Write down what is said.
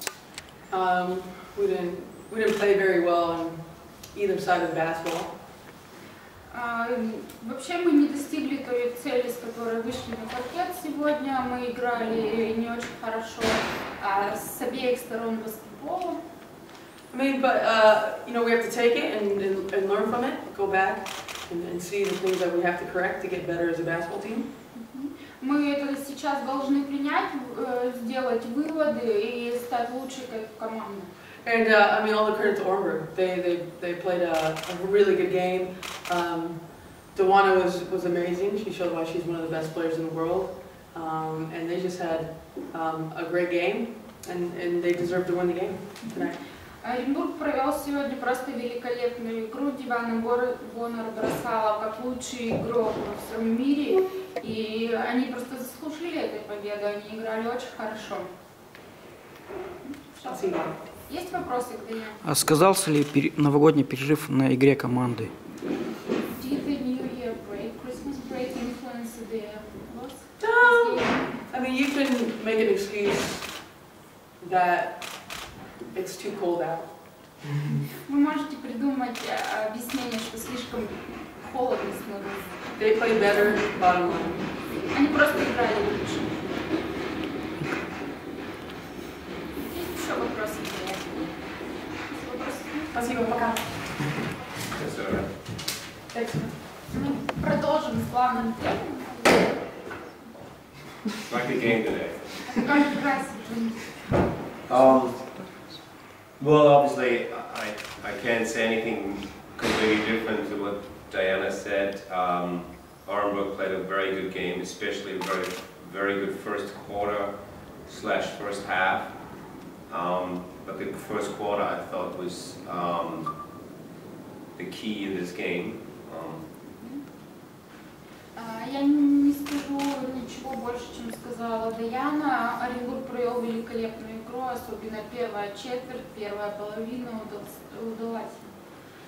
Um, we didn't we didn't play very well on either side of the basketball. Uh, вообще мы не достигли той цели, с которой вышли на паркет сегодня. Мы играли не очень хорошо с обеих сторон баскетбола. I mean, but, uh, you know, we have to take it and, and, and learn from it, go back and, and see the things that we have to correct to get better as a basketball team. Мы это сейчас должны принять, э, сделать выводы и стать лучше как команда. And uh, I mean, all the credit to Orenburg. They they they played a, a really good game. Um, DeWanna was was amazing. She showed why she's one of the best players in the world. Um, and they just had um, a great game, and and they deserved to win the game tonight. Оренбург провел сегодня просто великолепную игру. Дивана Бор- Боннер бросала как лучший игрок во всем мире. И они просто заслужили этой победы. Они играли очень хорошо. Спасибо. Есть вопросы к Даяне? А сказался ли пере- новогодний перерыв на игре команды? Excuse that it's too cold out. Вы можете придумать э, объяснение, что слишком холодно снаружи. They play better, bottom line. Они просто играли лучше. Есть еще вопросы? Спасибо, пока. Мы продолжим с главным темам. Like the game today. Um, well, obviously, I, I can't say anything completely different to what Diana said. Um, Orenburg played a very good game, especially a very, very good first quarter slash first half. Um, but the first quarter I thought was um, the key in this game. Um, Я не скажу ничего больше, чем сказала Даяна. Оренбург провел великолепную игру, особенно первая четверть, первая половина удалась.